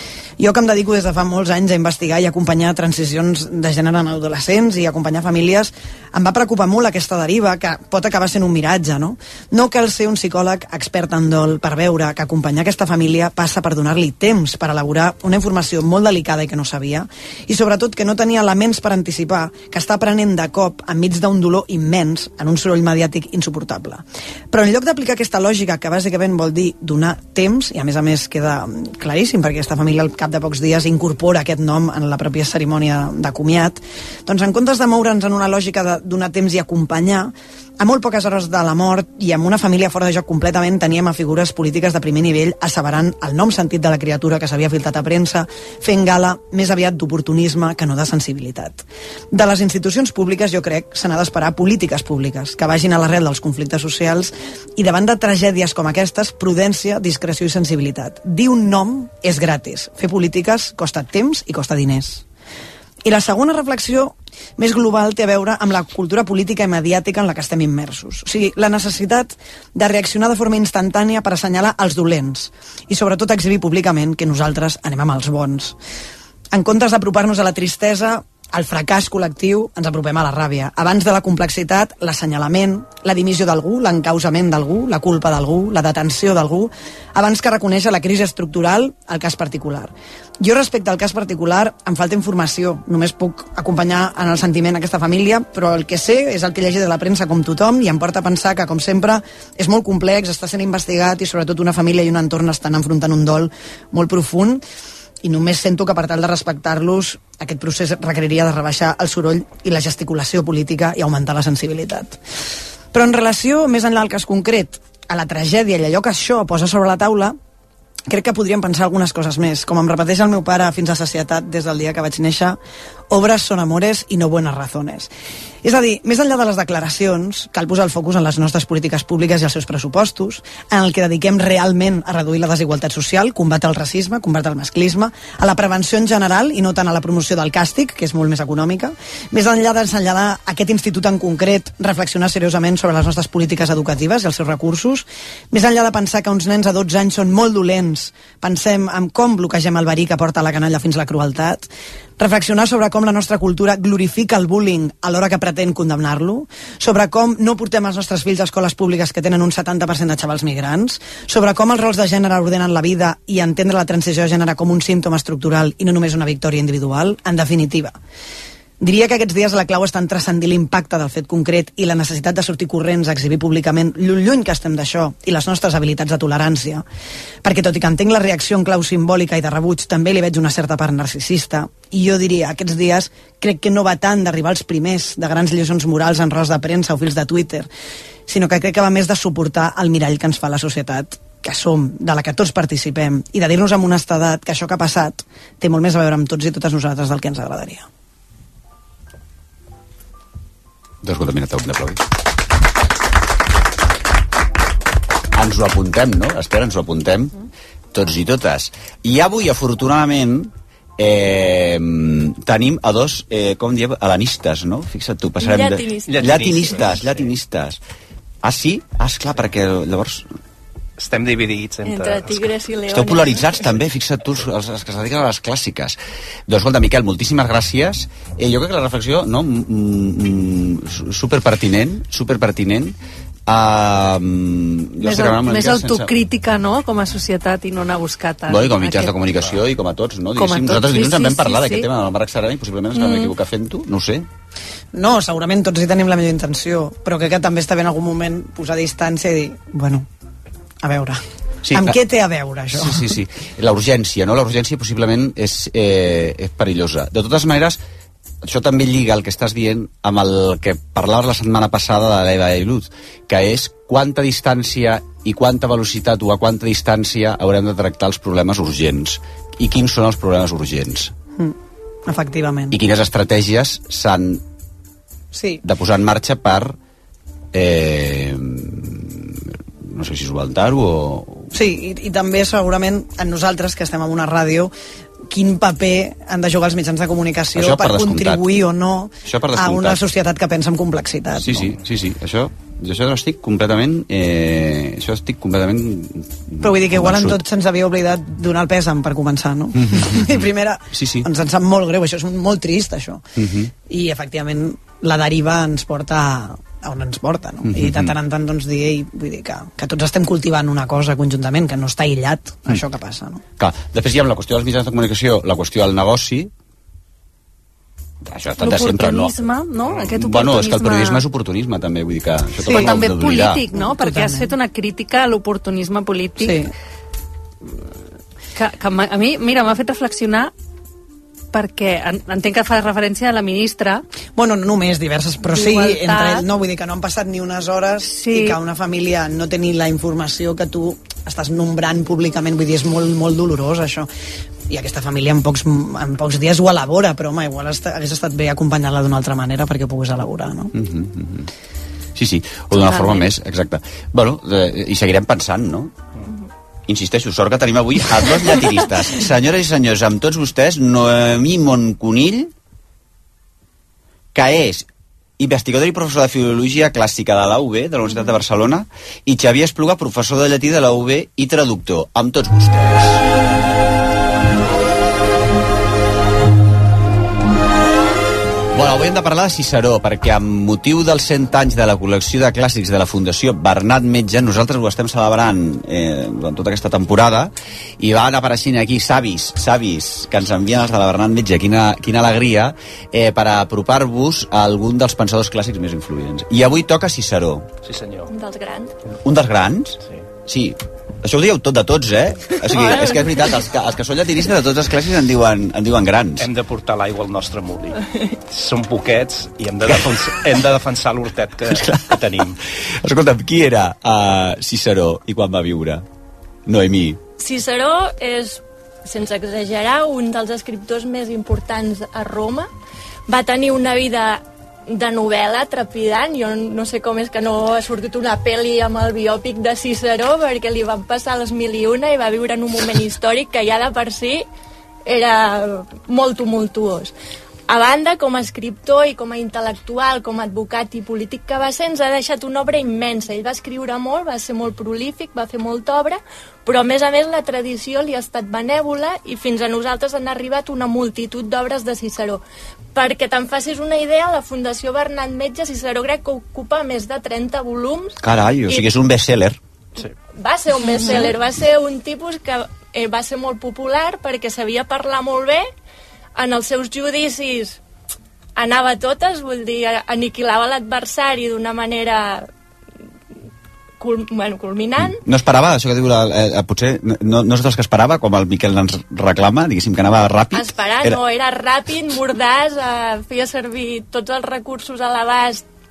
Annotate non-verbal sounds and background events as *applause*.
Jo que em dedico des de fa molts anys a investigar i acompanyar transicions de gènere en adolescents i acompanyar famílies, em va preocupar molt aquesta deriva que pot acabar sent un miratge, no? No cal ser un psicòleg expert en dol per veure que acompanyar aquesta família passa per donar-li temps per elaborar una informació molt delicada i que no sabia i sobretot que no tenia elements per anticipar que està aprenent de cop enmig d'un dolor immens en un soroll mediàtic insuportable. Però en lloc d'aplicar aquesta lògica que bàsicament vol dir donar temps, i a més a més queda claríssim perquè aquesta família al cap de pocs dies incorpora aquest nom en la pròpia cerimònia de comiat, doncs en comptes de moure'ns en una lògica de donar temps i acompanyar, a molt poques hores de la mort i amb una família fora de joc completament teníem a figures polítiques de primer nivell asseverant el nom sentit de la criatura que s'havia filtrat a premsa, fent gala més aviat d'oportunisme que no de sensibilitat. De les institucions públiques jo crec se n'ha d'esperar polítiques públiques que vagin a l'arrel dels conflictes socials i davant de tragèdies com aquestes, prudència, discreció i sensibilitat. Dir un nom és gratis. Fer polítiques costa temps i costa diners. I la segona reflexió més global té a veure amb la cultura política i mediàtica en la que estem immersos. O sigui, la necessitat de reaccionar de forma instantània per assenyalar els dolents i sobretot exhibir públicament que nosaltres anem amb els bons. En comptes d'apropar-nos a la tristesa, al fracàs col·lectiu ens apropem a la ràbia. Abans de la complexitat, l'assenyalament, la dimissió d'algú, l'encausament d'algú, la culpa d'algú, la detenció d'algú, abans que reconèixer la crisi estructural, el cas particular. Jo respecte al cas particular em falta informació, només puc acompanyar en el sentiment aquesta família, però el que sé és el que llegit de la premsa com tothom i em porta a pensar que, com sempre, és molt complex, està sent investigat i sobretot una família i un entorn estan enfrontant un dol molt profund i només sento que per tal de respectar-los aquest procés requeriria de rebaixar el soroll i la gesticulació política i augmentar la sensibilitat. Però en relació, més enllà del cas concret, a la tragèdia i allò que això posa sobre la taula, crec que podríem pensar algunes coses més. Com em repeteix el meu pare fins a sacietat des del dia que vaig néixer, obres són amores i no buenas razones. És a dir, més enllà de les declaracions, cal posar el focus en les nostres polítiques públiques i els seus pressupostos, en el que dediquem realment a reduir la desigualtat social, combatre el racisme, combatre el masclisme, a la prevenció en general i no tant a la promoció del càstig, que és molt més econòmica. Més enllà d'ensenyar aquest institut en concret, reflexionar seriosament sobre les nostres polítiques educatives i els seus recursos. Més enllà de pensar que uns nens a 12 anys són molt dolents, pensem en com bloquegem el verí que porta la canalla fins a la crueltat reflexionar sobre com la nostra cultura glorifica el bullying alhora que pretén condemnar-lo, sobre com no portem els nostres fills a escoles públiques que tenen un 70% de xavals migrants, sobre com els rols de gènere ordenen la vida i entendre la transició de gènere com un símptoma estructural i no només una victòria individual, en definitiva. Diria que aquests dies la clau està en transcendir l'impacte del fet concret i la necessitat de sortir corrents a exhibir públicament lluny que estem d'això i les nostres habilitats de tolerància. Perquè tot i que entenc la reacció en clau simbòlica i de rebuig, també li veig una certa part narcisista. I jo diria, aquests dies crec que no va tant d'arribar als primers de grans lliçons morals en ros de premsa o fils de Twitter, sinó que crec que va més de suportar el mirall que ens fa la societat que som, de la que tots participem, i de dir-nos amb honestedat que això que ha passat té molt més a veure amb tots i totes nosaltres del que ens agradaria. D'esgotament a d'aplaudir. Ens ho apuntem, no? Espera, ens ho apuntem. Tots i totes. I avui, afortunadament, eh, tenim a dos, eh, com diem, alanistes, no? Fixa't tu, passarem... Llatinistes. De... Llatinistes, llatinistes. Ah, sí? Ah, esclar, perquè llavors Estem dividits entre... Entre tigres i leones. Esteu polaritzats també, fixa't tu, els, els que es dediquen a les clàssiques. Doncs escolta, Miquel, moltíssimes gràcies. Eh, jo crec que la reflexió, no, mm, mm, superpertinent, superpertinent. Uh, Més, el, més autocrítica, no?, com a societat i no anar a buscar tant. No, i com a mitjans aquest... de comunicació i com a tots, no? Com a tots, Nosaltres dilluns sí, en vam sí, parlar sí, d'aquest sí. tema amb el Marc Serena i possiblement ens vam Mm. equivocar fent-ho, no ho sé. No, segurament tots hi tenim la millor intenció, però crec que també està bé en algun moment posar distància i dir, bueno, a veure, Sí, amb clar. què té a veure això? Sí, sí, sí. La urgència, no? La urgència possiblement és, eh, és perillosa. De totes maneres, això també lliga el que estàs dient amb el que parlaves la setmana passada de l'Eva Ilud, que és quanta distància i quanta velocitat o a quanta distància haurem de tractar els problemes urgents i quins són els problemes urgents Mm, efectivament. i quines estratègies s'han Sí. de posar en marxa per eh, no sé si solventar-ho o, Sí, i, i també segurament en nosaltres, que estem en una ràdio, quin paper han de jugar els mitjans de comunicació Això per, per contribuir o no a una societat que pensa en complexitat. Sí, no? sí, sí, sí. Això, jo això estic completament... Eh, això estic completament... Però vull dir que igual en tots se'ns havia oblidat donar el pèsam per començar, no? *laughs* I primera, Sí, sí. ens en sap molt greu, això és molt trist, això. Mhm. I, efectivament, la deriva ens porta a on ens porta, no? Mhm. I de tant en tant, doncs, dir, ei, vull dir que, que tots estem cultivant una cosa conjuntament, que no està aïllat, Mm. això que passa, no? Clar, després hi ha la qüestió dels mitjans de comunicació, la qüestió del negoci, això ha estat de sempre, no? No? Aquest Bueno, és que el oportunisme- periodisme és oportunisme, també, vull dir que això Sí, però també polític, no? Perquè has fet una crítica a l'oportunisme polític Sí. que, que a mi, mira, m'ha fet reflexionar perquè en, entenc que fa referència a la ministra Bueno, no només, diverses, però sí, entre, no, vull dir que no han passat ni unes hores sí. i que una família no té ni la informació que tu estàs nombrant públicament, vull dir, és molt, molt dolorós això. I aquesta família en pocs, en pocs dies ho elabora, però home, igual està, hagués estat bé acompanyar-la d'una altra manera perquè ho pogués elaborar, no? Mhm, mhm. Sí, sí, o d'una forma més, exacte. Bueno, eh, i seguirem pensant, no? Insisteixo, sort que tenim avui a dos llatinistes. *laughs* Senyores i senyors, amb tots vostès, Noemí Monconill, que és investigador i professor de Filologia Clàssica de la UB, de la Universitat de Barcelona, i Xavier Espluga, professor de llatí de la UB i traductor. Amb tots vostès. Bueno, avui hem de parlar de Ciceró, perquè amb motiu dels 100 anys de la col·lecció de clàssics de la Fundació Bernat Metge, nosaltres ho estem celebrant eh, durant tota aquesta temporada, i van apareixent aquí savis, savis, que ens envien els de la Bernat Metge, quina, quina alegria, eh, per apropar-vos a algun dels pensadors clàssics més influents. I avui toca Ciceró. Sí, senyor. Un dels grans. Un dels grans? Sí. Sí. Això ho dieu tot de tots, eh? O sigui, és que és veritat, els que, els que són llatinistes de tots els clàssics en diuen, en diuen grans. Hem de portar l'aigua al nostre molí. Som poquets i hem de defensar, hem de defensar l'hortet que, que tenim. Escolta'm, qui era uh, Ciceró i quan va viure? Noemí. Ciceró és, sense exagerar, un dels escriptors més importants a Roma. Va tenir una vida de novel·la trepidant. Jo no sé com és que no ha sortit una pel·li amb el biòpic de Ciceró perquè li van passar les mil i una i va viure en un moment històric que ja de per si era molt tumultuós. A banda, com a escriptor i com a intel·lectual, com a advocat i polític que va ser, ens ha deixat una obra immensa. Ell va escriure molt, va ser molt prolífic, va fer molta obra, però a més a més la tradició li ha estat benèvola i fins a nosaltres han arribat una multitud d'obres de Ciceró. Perquè te'n facis una idea, la Fundació Bernat Metge Ciceró crec que ocupa més de 30 volums. Carai, o I- sigui, és un bestseller. Sí. Va ser un bestseller, va ser un tipus que eh, va ser molt popular perquè sabia parlar molt bé, en els seus judicis anava a totes, vull dir, aniquilava l'adversari d'una manera cul bueno, culminant. No esperava, això que diu, la, eh, potser no, no és dels que esperava, com el Miquel ens reclama, diguéssim que anava ràpid. Esperar, era... no, era ràpid, mordàs, eh, feia servir tots els recursos a l'abast